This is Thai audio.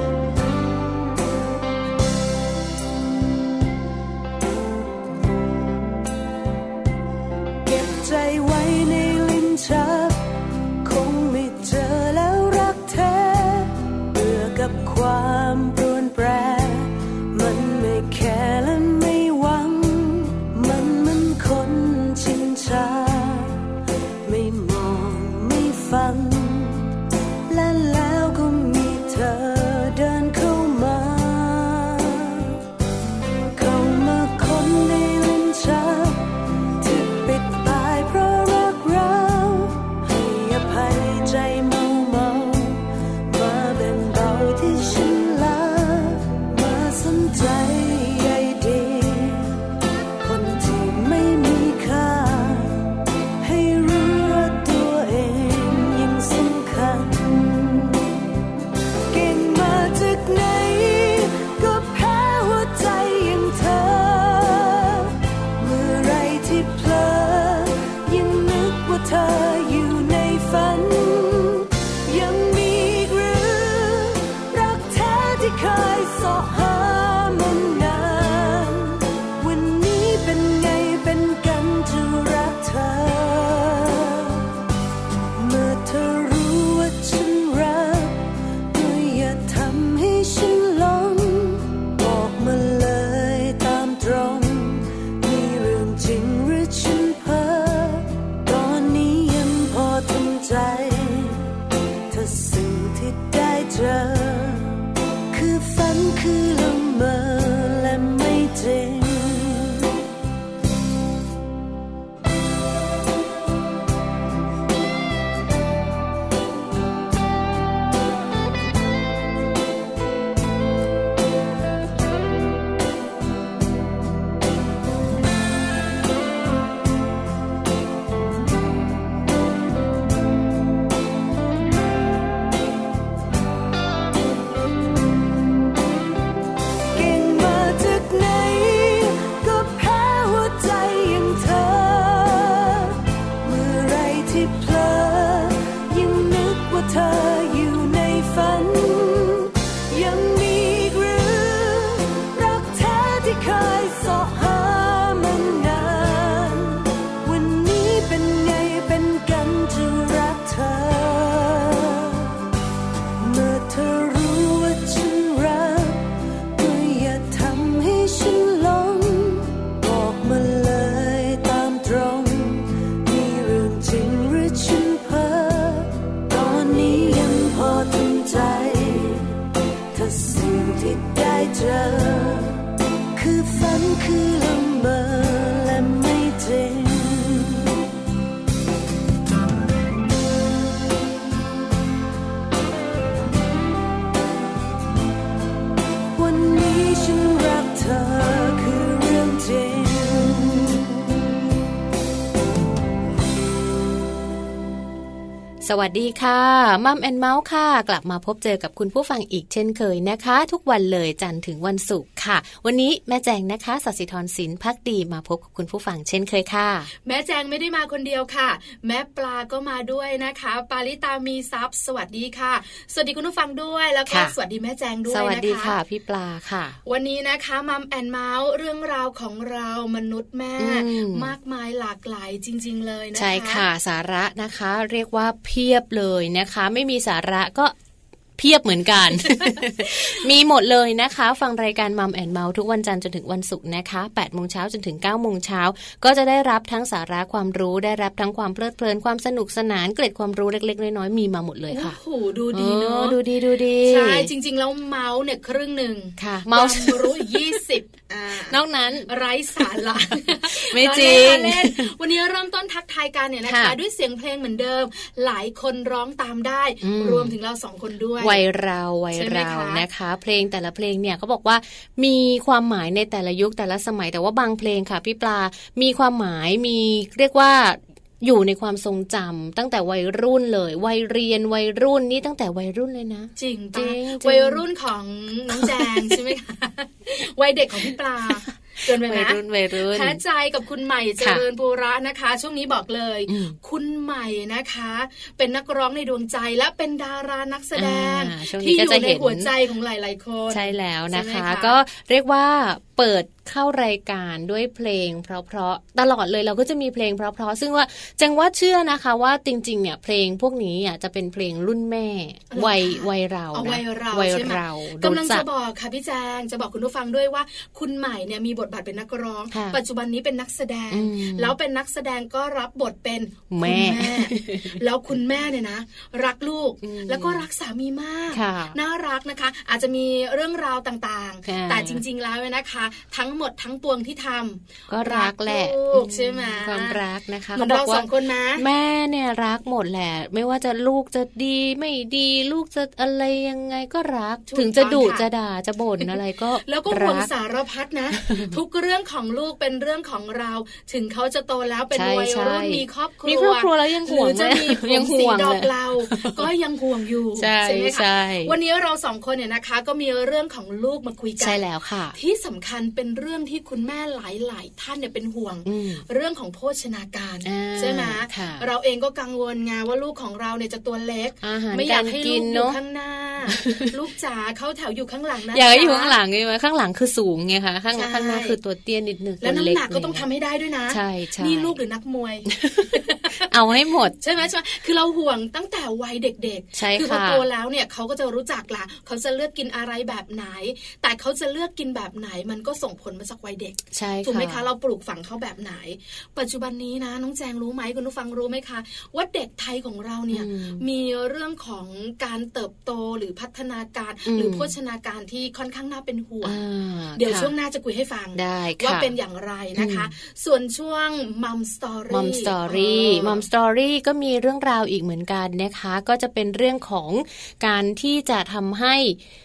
เก็บใจไว้ในลิ้นชัก คงไม่เจอแล้วรักแท้เบื่อกับความปรวนแปร มันไม่แคร์และไม่หวัง มันเหมันคนชินชา ไม่มองไม่ฟัง และแล้วก็มีเธอเดินเข้ามา เข้ามาคนในลิ้นชัก ถึงปิดตายเพราะรักเราให้อภัยใจเมาเมามาแบ่งเบาที่ฉันลามาสนใจใยดี คนที่ไม่มีค่า ให้รู้ว่าตัวเองยังสำคัญ เก่งมาจากไหน ก็แพ้หัวใจอย่างเธอ เมื่อไรที่เพลอ ยังนึกว่าเธออยู่ในฝัน ยังมีอีกหรือ รักแท้ที่เคยเสาะหามันนาน วันนี้เป็นไงเป็นกันจะรักเธอ เมื่อเธอรู้ว่าฉันรัก ก็อย่าทำให้ฉันหลงบอกมาเลยตามตรง มีเรื่องจริงหรือฉันเพ้อตอนนี้ยังพอทำใจ ถ้าสิ่งที่ได้เจอ คือฝันคือละเมอและไม่จริง เก่งมาจากไหน ก็แพ้หัวใจอย่างเธอ เมื่อไรที่เพลอ ยังนึกว่าเธออยู่ในฝัน ยังมีอีกหรือ รักแท้ที่เคยเสาะหามันนาน วันนี้เป็นไงเป็นกันจะรักเธอ เมื่อเธอรู้ว่าฉันรัก ก็อย่าทำให้ฉันหลงบอกมาเลยตามตรง มีเรื่องจริงหรือฉันเพ้อตอนนี้ยังพอทำใจ ถ้าสิ่งที่ได้เจอ คือฝันคือละเมอและไม่จริง วันนี้ฉันรักเธอคือเรื่องจริง สวัสดีค่ะมัมแอนเมาส์ค่ะ กลับมาพบเจอกับคุณผู้ฟังอีกเช่นเคยนะคะ ทุกวันเลยจันทร์ถึงวันศุกร์ค่ะ วันนี้แม่แจงนะคะสัสิธรสินพักดีมาพบกับคุณผู้ฟังเช่นเคยค่ะ แม่แจงไม่ได้มาคนเดียวค่ะ แม่ปลาก็มาด้วยนะคะ ปาลิตามีซัพย์ สวัสดีค่ะ สวัสดีคุณผู้ฟังด้วยแล้วก็ ค่ะ สวัสดีแม่แจงด้วย ส นะคะ วัสดีค่ะพี่ปลาค่ะ วันนี้นะคะมัมแอนเมาส์เรื่องราวของเรามนุษย์แม่ อืม มากมายหลากหลายจริง ๆ เลยนะคะ ใช่ค่ะสาระนะคะ เรียกว่าเพียบเลยนะคะ ไม่มีสาระก็เพียบเหมือนกัน มีหมดเลยนะคะ ฟังรายการมัมแอนเมาทุกวันจันทร์จนถึงวันศุกร์นะคะ8โมงเช้าจนถึง9โมงเช้าก็จะได้รับทั้งสาระความรู้ได้รับทั้งความเพลิดเพลินความสนุกสนานเกร็ดความรู้เล็ก ๆ น้อยๆมีมาหมดเลย โอ้ ค่ะ โหดูดีเน อ อะ อดูดีดูดี ใช่จริง ๆ แล้วเมาส์เนี่ยครึ่งหนึ่ง ค่ะเมาวคาม ส์ รู้ยี่สิบอ่าน อกนั้น ไร้สาระ ไม่จริง เล่นๆวันนี้เริ่มต้นทักทายกันเนี่ยนะคะ ค่ะ ด้วยเสียงเพลงเหมือนเดิม หลายคนร้องตามได้ อืม รวมถึงเราสองคนด้วย วัยเราวัย ใช่ไหม เรา คะ นะคะ เพลงแต่ละเพลงเนี่ยเขาบอกว่ามีความหมายในแต่ละยุคแต่ละสมัยแต่ว่าบางเพลงค่ะพี่ปลา มีความหมายมีเรียกว่า อยู่ในความทรงจำตั้งแต่วัยรุ่นเลย วัยเรียนวัยรุ่นนี่ตั้งแต่วัยรุ่นเลยนะ จริง จริ ปะ งๆ วัยรุ่นของน้องแจง ใช่ไหมคะวัยเด็กของพี่ปลาเกินไปไหม วัยรุ่นวัยรุ่น แพ้ใจกับคุณใหม่เจ ค่ะ ริญปูระนะคะ ช่วงนี้บอกเลย อืม คุณใหม่นะคะ เป็นนักร้องในดวงใจและเป็นดารานักแสดง อ่าช่วงนี้ ที่ ก็ อยู่ จะ ใน เห็น หัวใจของหลาย ๆ คน ใช่แล้วนะคะ ใช่ไหม ก็เรียกว่าเปิดเข้ารายการด้วยเพลง เพราะๆตลอดเลยเราก็จะมีเพลงเพราะๆซึ่งว่าแจงว่าเชื่อนะคะว่าจริงๆเนี่ยเพลงพวกนี้อ่ะจะเป็นเพลงรุ่นแม่ อ๋อ วัย ค่ะ วัยเรา เอา นะ วัยเรา วัย ใช่ไหม เรา กำลัง รู้จั จะ ก บอกค่ะพี่แจงจะบอกคุณผู้ฟังด้วยว่า คุณใหม่เนี่ยมีบทบาทเป็นนักร้อง ค่ะ ปัจจุบันนี้เป็นนักแสดง อืม แล้วเป็นนักแสดงก็รับบทเป็นคุณ แม่ แล้วคุณแม่เนี่ยนะ รักลูก อืม แล้วก็รักสามีมาก ค่ะ น่ารักนะคะ อาจจะมีเรื่องราวต่าง ค่ะ ๆ แต่จริง ๆ แล้วเนี่ยนะคะ ทั้งหมดทั้งปวงที่ทำ ก็รักแหละ รักลูกใช่ไหม ความรักนะคะ เหมือน ข เรา บว่ สองคนนะ แม่เนี่ยรักหมดแหละ ไม่ว่าจะลูกจะดีไม่ดีลูกจะอะไรยังไงก็รัก ถูก ถึงจะดุ ต้องค่ะ จะด่าจะบ่นอะไรก็ แล้วก็ห่วง รั สารพัดนะ ทุกเรื่องของลูกเป็นเรื่องของเรา ถึงเขาจะโตแล้วเป็น ใช่ วัย ใช่ รุ่นมีครอบครัว มีครอบครัวแล้วยังห่วง หรือจะมี เลยยังห่วง ผมสีดอก เลย เรา ก็ยังห่วงอยู่ ใช่ ไหม ใช่ คะวันนี้เราสองคนเนี่ยนะคะ ก็มีเรื่องของลูกมาคุยกั ใช่แล้วค่ะ ที่สำคัญเป็นเรื่องที่คุณแม่หลาย ๆ ท่านเนี่ยเป็นห่วง อืม เรื่องของโภชนาการ อ่า ใช่ไหม ค่ะ เราเองก็กังวลไงว่าลูกของเราเนี่ยจะตัวเล็ก อาหาร ไม่อยากให้ การกิ ลูนเนกอยู่ อะ ข้างหน้า ลูกจ๋าเขาแถวอยู่ข้างหลังนะ อยากให้ จ๊ะ อยู่ข้างหลังใช่ไหมข้างหลังคือสูงไงคะข้าง ใช่ ข้างหน้าคือตัวเตี้ยนิดนึง แล้ว ตัว น้ำ เ หนักก็ต้องทำให้ได้ด้วยนะ ใช่ใช่ นี่ลูกหรือนักมวย เอาให้หมด ใช่ไหมใช่ไหมคือเราห่วงตั้งแต่วัยเด็ก ใช่ ๆ คือพอ ค่ะ โตแล้วเนี่ยเขาก็จะรู้จักละเขาจะเลือกกินอะไรแบบไหน แต่เขาจะเลือกกินแบบไหน มันก็ส่งผลมาจากวัยเด็ก ใช่ ถูกไหมคะ เราปลูกฝังเขาแบบไหน ปัจจุบันนี้นะน้องแจงรู้ไหมคุณผู้ฟังรู้ไหมคะ ว่าเด็กไทยของเราเนี่ย อืม มีเรื่องของการเติบโตหรือพัฒนาการ อืม หรือโภชนาการที่ค่อนข้างน่าเป็นห่วง อ่า เดี๋ยว ค่ะ ช่วงหน้าจะคุยให้ฟัง ได้ค่ะ ว่าเป็นอย่างไรนะคะ ส่วนช่วงมัมสตอรี่ มัมสตอรี่ เออ มัมสตอรี่ก็มีเรื่องราวอีกเหมือนกันนะคะ ก็จะเป็นเรื่องของการที่จะทำให้